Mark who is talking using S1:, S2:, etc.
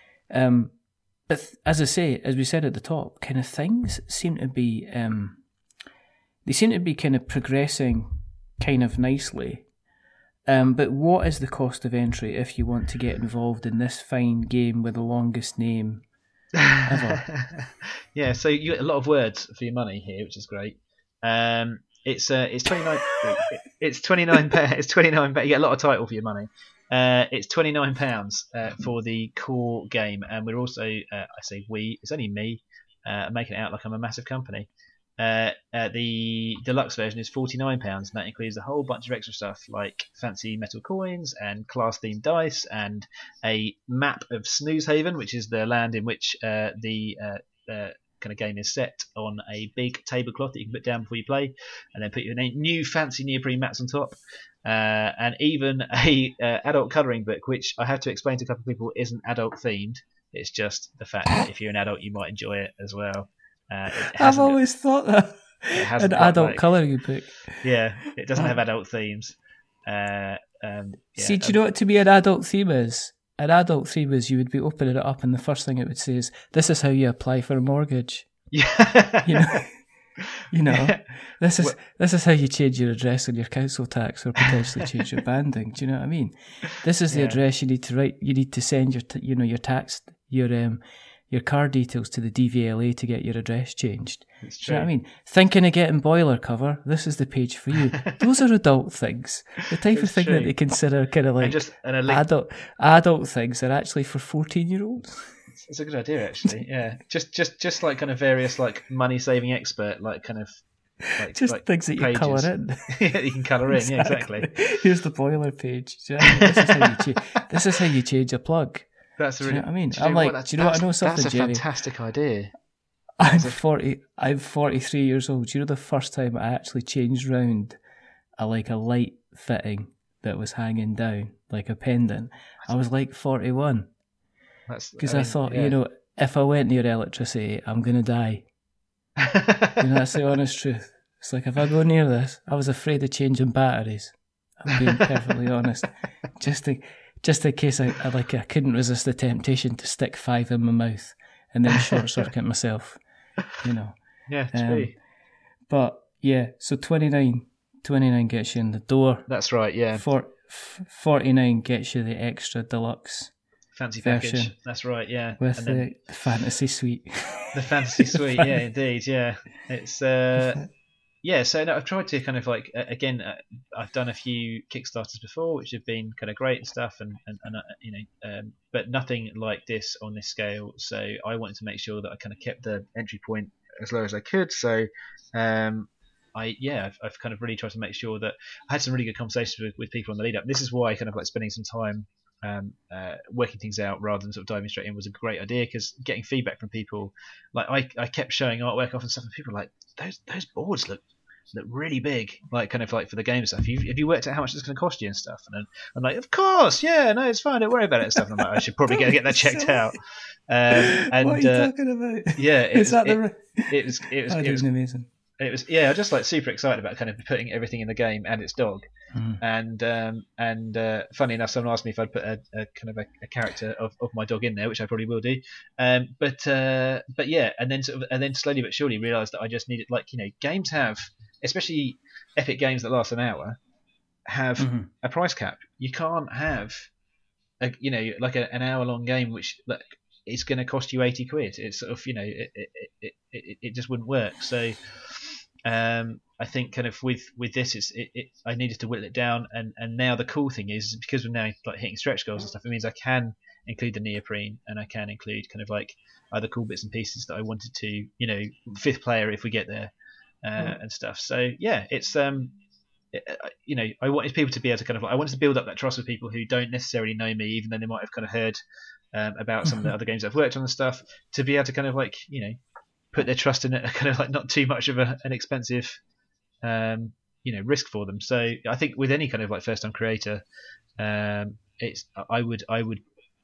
S1: um, but as I say, as we said at the top, kind of things seem to be um, they seem to be kind of progressing kind of nicely. Um, but what is the cost of entry if you want to get involved in this fine game with the longest name ever?
S2: yeah, so you get a lot of words for your money here, which is great. Um, it's uh, it's twenty nine. it's twenty nine. It's twenty nine. You get a lot of title for your money. Uh, it's twenty nine pounds uh, for the core game, and we're also uh, I say we. It's only me uh, making it out like I'm a massive company. Uh, the deluxe version is forty nine pounds, and that includes a whole bunch of extra stuff like fancy metal coins and class themed dice, and a map of Snoozehaven, which is the land in which the kind of game is set on a big tablecloth that you can put down before you play, and then put your new fancy neoprene mats on top, uh, and even a uh, adult colouring book, which I have to explain to a couple of people isn't adult themed. It's just the fact that if you're an adult, you might enjoy it as well. Uh,
S1: I've always thought that an adult like, colouring book.
S2: Yeah, it doesn't have adult themes. Uh, um,
S1: yeah, See, do you know what to be an adult theme is? An adult theme is you would be opening it up, and the first thing it would say is, "This is how you apply for a mortgage."
S2: Yeah,
S1: you know. You know, this is this is how you change your address on your council tax, or potentially change your banding. Do you know what I mean? This is the yeah. address you need to write. You need to send your, t- you know, your tax, your um, your car details to the DVLA to get your address changed. Do you know I mean? Thinking of getting boiler cover, this is the page for you. Those are adult things. The type it's of thing true. that they consider kind of like just, adult adult things are actually for fourteen year olds.
S2: It's a good idea, actually. Yeah, just just just like kind of various like money saving expert like kind of.
S1: Like, just like things that you can colour in.
S2: yeah, you can colour in. Exactly. Yeah, exactly.
S1: Here's the boiler page. You know I mean? this, is how you cha- this is how you change a plug.
S2: That's really.
S1: You know I mean, I'm like, do you know what? I know something,
S2: That's
S1: a
S2: Jerry. fantastic idea.
S1: I'm forty. I'm forty three years old. Do you know the first time I actually changed round a like a light fitting that was hanging down like a pendant? I was like forty one. That's Because I, I, thought, yeah. you know, if I went near electricity, I'm gonna die. you know, that's the honest truth. It's like if I go near this, I was afraid of changing batteries. I'm being perfectly honest, just to just in case I, I, like I couldn't resist the temptation to stick five in my mouth and then short circuit myself. You know.
S2: Yeah, um,
S1: But yeah, so 29, 29 gets you in the door.
S2: That's right. Yeah.
S1: For, 49 gets you the extra deluxe
S2: fancy version. package. That's right. Yeah.
S1: With the, the, fantasy suite.
S2: The fantasy suite. yeah, indeed. Yeah. It's uh yeah, so no, I've tried to kind of like again, uh, I've done a few Kickstarters before, which have been kind of great and stuff, and and, and uh, you know, um, but nothing like this on this scale. So I wanted to make sure that I kind of kept the entry point as low as I could. So um, I yeah, I've, I've kind of really tried to make sure that I had some really good conversations with, with people on the lead up. This is why I kind of like spending some time um, uh, working things out rather than sort of diving straight in was a great idea because getting feedback from people, like I, I kept showing artwork off and stuff, and people were like those those boards look look really big, like kind of like for the game stuff. You, have you worked out how much it's going to cost you and stuff? And I'm like, of course, yeah, no, it's fine, don't worry about it and stuff. And I'm like, I should probably get get that checked out.
S1: Um, and, what are you uh, talking about?
S2: Yeah, it,
S1: is that
S2: it,
S1: the? It was
S2: it was, it was
S1: amazing.
S2: It was yeah, I was just like super excited about kind of putting everything in the game and its dog. Mm. And um, and uh, funny enough, someone asked me if I'd put a, a kind of a, a, character of, of my dog in there, which I probably will do. Um, but uh, but yeah, and then sort of, and then slowly but surely realised that I just needed like you know games have especially epic games that last an hour have mm-hmm. a price cap. You can't have a you know like a, an hour long game which like, is going to cost you eighty quid. It's sort of you know it it, it, it, it just wouldn't work. So um, I think kind of with with this, it's it, it, I needed to whittle it down, and and now the cool thing is because we're now like hitting stretch goals and stuff. It means I can include the neoprene, and I can include kind of like other cool bits and pieces that I wanted to, you know, fifth player if we get there, uh, mm. and stuff. So yeah, it's um, it, you know, I wanted people to be able to kind of I wanted to build up that trust with people who don't necessarily know me, even though they might have kind of heard um, about some of the other games I've worked on and stuff, to be able to kind of like you know put their trust in it, kind of like not too much of a, an expensive um, you know risk for them. So I think with any kind of like first time creator, um, it's I would I would